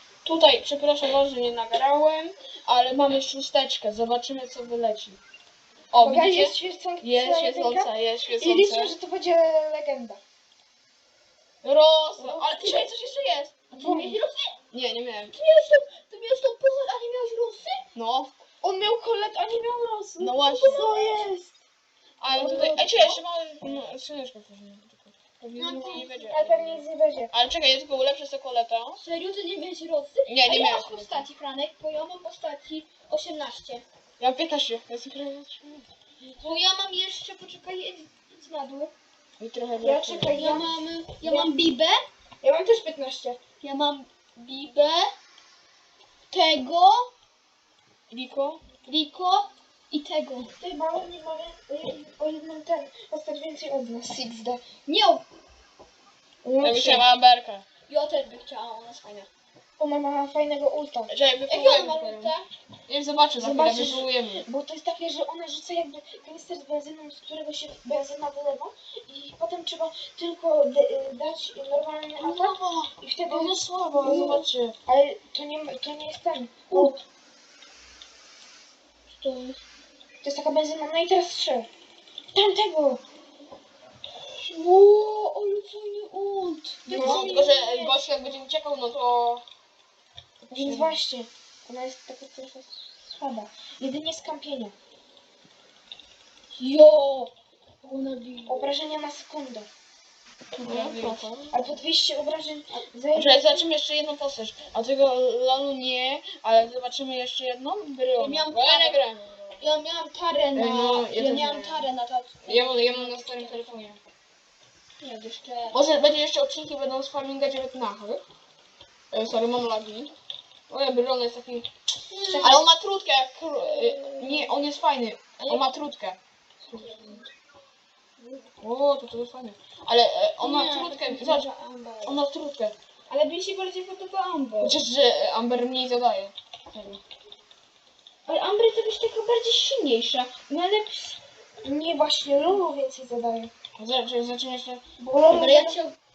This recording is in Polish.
Tutaj przepraszam was, że nie nagrałem, ale mamy szósteczkę, zobaczymy co wyleci. O, Uwaga, widzicie? jest świecąca Jest świecąca, jest I liczę, świecąca. że to będzie legenda. Rosa, ale czekaj, coś jeszcze jest. A ty miałeś rosy? Nie, nie miałem. Ty miałeś tą, ty miałeś tą a nie miałeś rosy? No, On miał kolet, a nie miał rosy. no właśnie. Co jest? Ale tutaj, ej czekaj, jeszcze mamy, no, później. Pewnie No nie będzie. Ale pewnie nic nie będzie. Ale czekaj, jest tylko ulepszę sokoleta. Serio, ty nie miałeś rosy? Nie, A nie ja miałem. mam postaci, Franek, bo ja mam postaci 18. Ja mam 15, ja sobie trochę Bo ja mam jeszcze, poczekaj, jedź jedź na dół. I trochę Ja czekaj, Ja ja, mam, ja mam Bibę, ja mam też 15. ja mam Bibę, tego, Liko? Riko i tego. Ty mało nie mamy o jed- o jedną ten. Postać więcej od nas. XD. Nie, o- Ja bym chciała Amberkę. ja też bym chciała, ona jest fajna. Ona ma fajnego ulta. Czekaj, Jak ona wypróbujemy. ma lutę? Nie zobaczę, za chwilę Zobaczysz. wypróbujemy. Bo to jest takie, że ona rzuca jakby kanister z benzyną, z którego się benzyna wylewa i potem trzeba tylko y, dać normalny atak i wtedy... No słabo, zobaczcie. Ale to nie, to nie jest ten ult. To jest... To jest taka benzyna. No i teraz strzel. Tamtego! Ło, ale fajny ult. No, tylko że gość jak będzie uciekał, no to... Więc właśnie, ona jest taka trochę słaba. Jedynie z kampienia. Jo, ona bije. Obrażenia na sekundę. No, Albo 200 obrażeń za jedno. Że zobaczymy jeszcze jedną postać. A tego Lalu nie, ale zobaczymy jeszcze jedną. Bryłę. Ja miałam nie grałem. Ja miałam tarę na... No, ja ja też miałam tarę na tak... Ja mam, ja mam na starym telefonie. Nie, jeszcze... Może będzie jeszcze odcinki będą z Farminga 19. E, sorry, mam lagi. O ja Bryłon jest taki... Ale on ma trutkę jak... e, Nie, on jest fajny. On ma trutkę. O, to to jest fajne. Ale e, on ma Nie, trutkę. Zobacz, Amber. on ma trutkę. Ale mi się bardziej podoba Amber. Chociaż, że Amber mniej zadaje. Ale Amber jest jakaś taka bardziej silniejsza. Ma lepszy... Nie, właśnie Lulu więcej zadaje. Zaczę- Zaczniemy jeszcze... Bo Lulu... Dobra, ja cię...